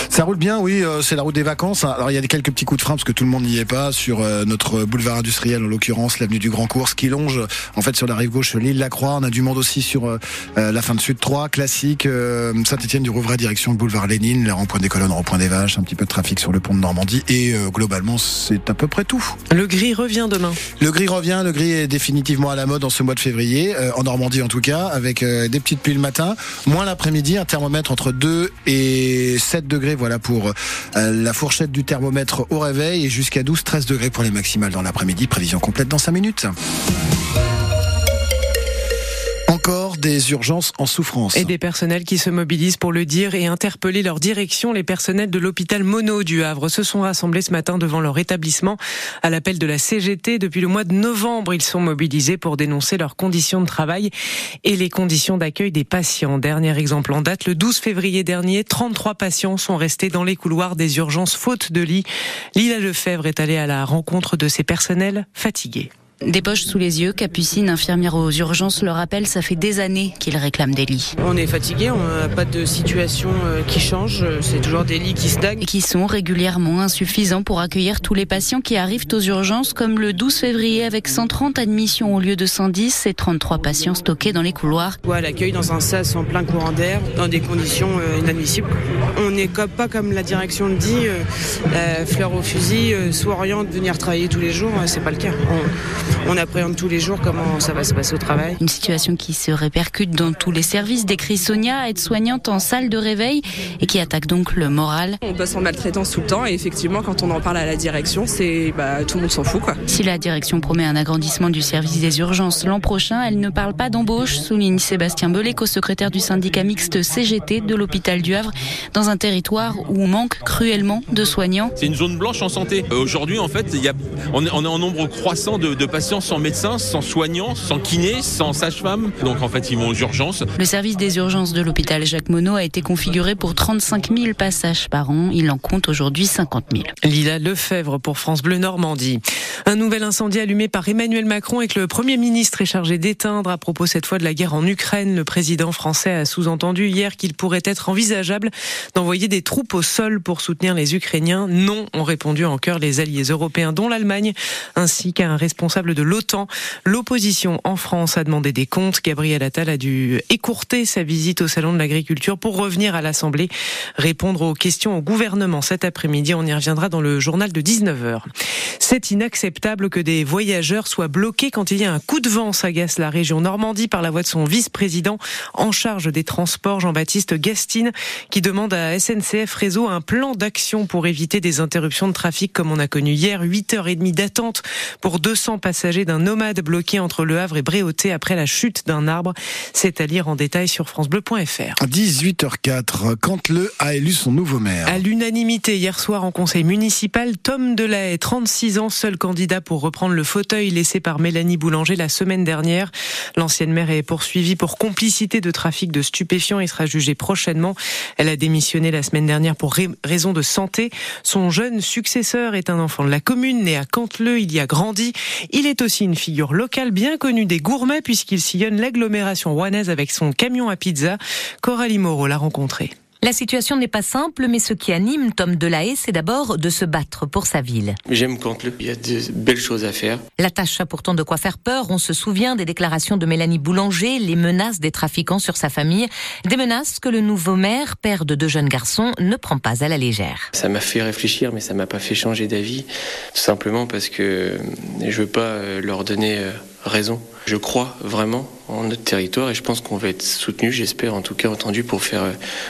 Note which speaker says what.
Speaker 1: Ça roule bien, oui. euh, c'est la route des vacances. Alors il y a quelques petits coups de frein parce que tout le monde n'y est pas sur euh, notre boulevard industriel, en l'occurrence l'avenue du Grand Cours, qui longe en fait sur la rive gauche l'île Lacroix. On a du monde aussi sur euh, la fin de Sud 3, classique. Saint-Étienne du Rouvray, direction le boulevard Lénine, le rond-point des colonnes, rond-point des vaches, un petit peu de trafic sur le pont de Normandie. Et globalement, c'est à peu près tout.
Speaker 2: Le gris revient demain.
Speaker 1: Le gris revient, le gris est définitivement à la mode en ce mois de février, en Normandie en tout cas, avec des petites pluies le matin, moins l'après-midi, un thermomètre entre 2 et 7 degrés, voilà pour euh, la fourchette du thermomètre au réveil, et jusqu'à 12-13 degrés pour les maximales dans l'après-midi, prévision complète dans 5 minutes. Des urgences en souffrance.
Speaker 2: Et des personnels qui se mobilisent pour le dire et interpeller leur direction. Les personnels de l'hôpital Mono du Havre se sont rassemblés ce matin devant leur établissement à l'appel de la CGT. Depuis le mois de novembre, ils sont mobilisés pour dénoncer leurs conditions de travail et les conditions d'accueil des patients. Dernier exemple en date, le 12 février dernier, 33 patients sont restés dans les couloirs des urgences faute de lit. Lila Lefebvre est allée à la rencontre de ces personnels fatigués.
Speaker 3: Des poches sous les yeux, Capucine, infirmière aux urgences, le rappelle, ça fait des années qu'ils réclament des lits.
Speaker 4: On est fatigué, on n'a pas de situation euh, qui change, c'est toujours des lits qui stagnent.
Speaker 3: Et qui sont régulièrement insuffisants pour accueillir tous les patients qui arrivent aux urgences, comme le 12 février avec 130 admissions au lieu de 110 et 33 patients stockés dans les couloirs.
Speaker 4: Ouais, l'accueil dans un sas en plein courant d'air, dans des conditions euh, inadmissibles. On n'est pas comme la direction le dit, euh, euh, fleur au fusil, euh, sous oriente, venir travailler tous les jours, euh, c'est pas le cas. On, on appréhende tous les jours comment ça va se passer au travail.
Speaker 3: Une situation qui se répercute dans tous les services, décrit Sonia, aide-soignante en salle de réveil et qui attaque donc le moral.
Speaker 5: On bosse en maltraitance tout le temps et effectivement quand on en parle à la direction, c'est bah, tout le monde s'en fout quoi.
Speaker 3: Si la direction promet un agrandissement du service des urgences l'an prochain, elle ne parle pas d'embauche, souligne Sébastien Belay, co-secrétaire du syndicat mixte CGT de l'hôpital du Havre, dans un territoire où on manque cruellement de soignants.
Speaker 6: C'est une zone blanche en santé. Euh, Aujourd'hui, en fait, il y a, on, est, on est en nombre croissant de, de patients sans médecin, sans soignants, sans kiné, sans sage-femme. Donc, en fait, ils vont aux urgences.
Speaker 3: Le service des urgences de l'hôpital Jacques Monod a été configuré pour 35 000 passages par an. Il en compte aujourd'hui 50 000.
Speaker 2: Lila Lefebvre pour France Bleu Normandie. Un nouvel incendie allumé par Emmanuel Macron et que le Premier ministre est chargé d'éteindre à propos cette fois de la guerre en Ukraine. Le président français a sous-entendu hier qu'il pourrait être envisageable d'envoyer des troupes au sol pour soutenir les Ukrainiens. Non, ont répondu en chœur les alliés européens, dont l'Allemagne, ainsi qu'un responsable de l'OTAN. L'opposition en France a demandé des comptes. Gabriel Attal a dû écourter sa visite au Salon de l'Agriculture pour revenir à l'Assemblée, répondre aux questions au gouvernement cet après-midi. On y reviendra dans le journal de 19h. C'est inacceptable que des voyageurs soient bloqués quand il y a un coup de vent, s'agace la région Normandie par la voix de son vice-président en charge des transports, Jean-Baptiste Gastine, qui demande à SNCF Réseau un plan d'action pour éviter des interruptions de trafic comme on a connu hier. 8h30 d'attente pour 200 passagers d'un nomade bloqué entre Le Havre et Bréauté après la chute d'un arbre. C'est à lire en détail sur francebleu.fr.
Speaker 1: 18h04, quand le a élu son nouveau maire.
Speaker 2: À l'unanimité hier soir en conseil municipal, Tom Delahaye, 36 ans, seul candidat pour reprendre le fauteuil laissé par Mélanie Boulanger la semaine dernière. L'ancienne maire est poursuivie pour complicité de trafic de stupéfiants et sera jugée prochainement. Elle a démissionné la semaine dernière pour ra- raison de santé. Son jeune successeur est un enfant de la commune, né à Canteleu, il y a grandi. Il est aussi une figure locale bien connue des gourmets puisqu'il sillonne l'agglomération rouennaise avec son camion à pizza. Coralie Moreau l'a rencontré.
Speaker 7: La situation n'est pas simple, mais ce qui anime Tom Delahaye, c'est d'abord de se battre pour sa ville.
Speaker 8: J'aime Canteleu, il y a de belles choses à faire.
Speaker 7: La tâche a pourtant de quoi faire peur. On se souvient des déclarations de Mélanie Boulanger, les menaces des trafiquants sur sa famille. Des menaces que le nouveau maire, père de deux jeunes garçons, ne prend pas à la légère.
Speaker 8: Ça m'a fait réfléchir, mais ça m'a pas fait changer d'avis. Tout simplement parce que je veux pas euh, leur donner euh, raison. Je crois vraiment en notre territoire et je pense qu'on va être soutenu, j'espère en tout cas entendu pour faire euh,